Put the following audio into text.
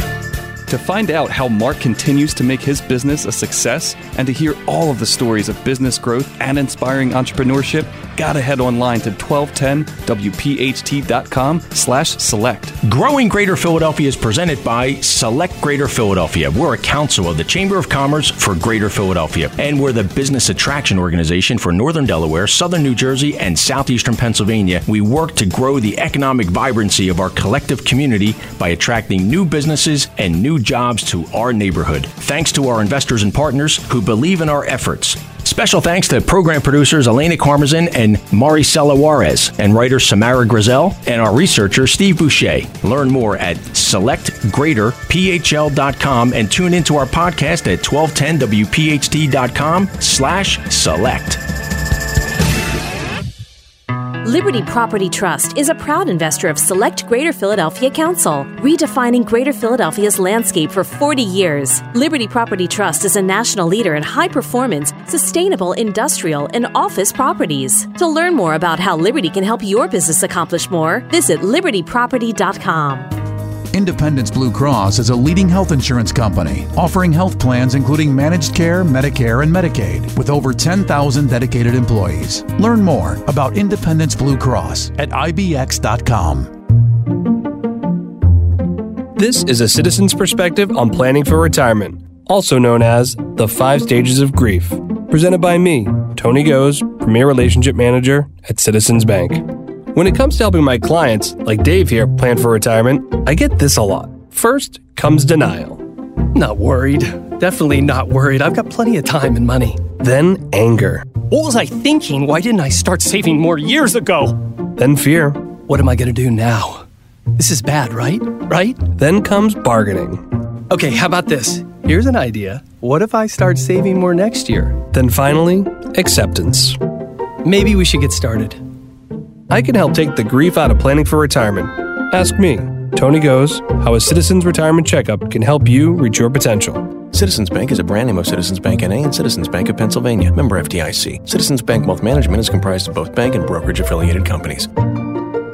To find out how Mark continues to make his business a success and to hear all of the stories of business growth and inspiring entrepreneurship, gotta head online to 1210wpht.com slash select. Growing Greater Philadelphia is presented by Select Greater Philadelphia. We're a council of the Chamber of Commerce for Greater Philadelphia, and we're the business attraction organization for Northern Delaware, Southern New Jersey, and Southeastern Pennsylvania. We work to grow the economic vibrancy of our collective community by attracting new businesses and new jobs to our neighborhood. Thanks to our investors and partners who believe in our efforts. Special thanks to program producers Elena Karmazin and Maricela Juarez, and writer Samara Grizel, and our researcher Steve Boucher. Learn more at selectgreaterphl.com and tune into our podcast at 1210wpht.com slash select. Liberty Property Trust is a proud investor of Select Greater Philadelphia Council, redefining Greater Philadelphia's landscape for 40 years. Liberty Property Trust is a national leader in high performance, sustainable industrial and office properties. To learn more about how Liberty can help your business accomplish more, visit libertyproperty.com. Independence Blue Cross is a leading health insurance company offering health plans including managed care, Medicare, and Medicaid with over 10,000 dedicated employees. Learn more about Independence Blue Cross at IBX.com. This is a citizen's perspective on planning for retirement, also known as the five stages of grief. Presented by me, Tony Goes, Premier Relationship Manager at Citizens Bank. When it comes to helping my clients, like Dave here, plan for retirement, I get this a lot. First comes denial. Not worried. Definitely not worried. I've got plenty of time and money. Then anger. What was I thinking? Why didn't I start saving more years ago? Then fear. What am I going to do now? This is bad, right? Right? Then comes bargaining. Okay, how about this? Here's an idea. What if I start saving more next year? Then finally, acceptance. Maybe we should get started. I can help take the grief out of planning for retirement. Ask me, Tony Goes, how a Citizens Retirement Checkup can help you reach your potential. Citizens Bank is a brand name of Citizens Bank NA and Citizens Bank of Pennsylvania, member FDIC. Citizens Bank Wealth Management is comprised of both bank and brokerage affiliated companies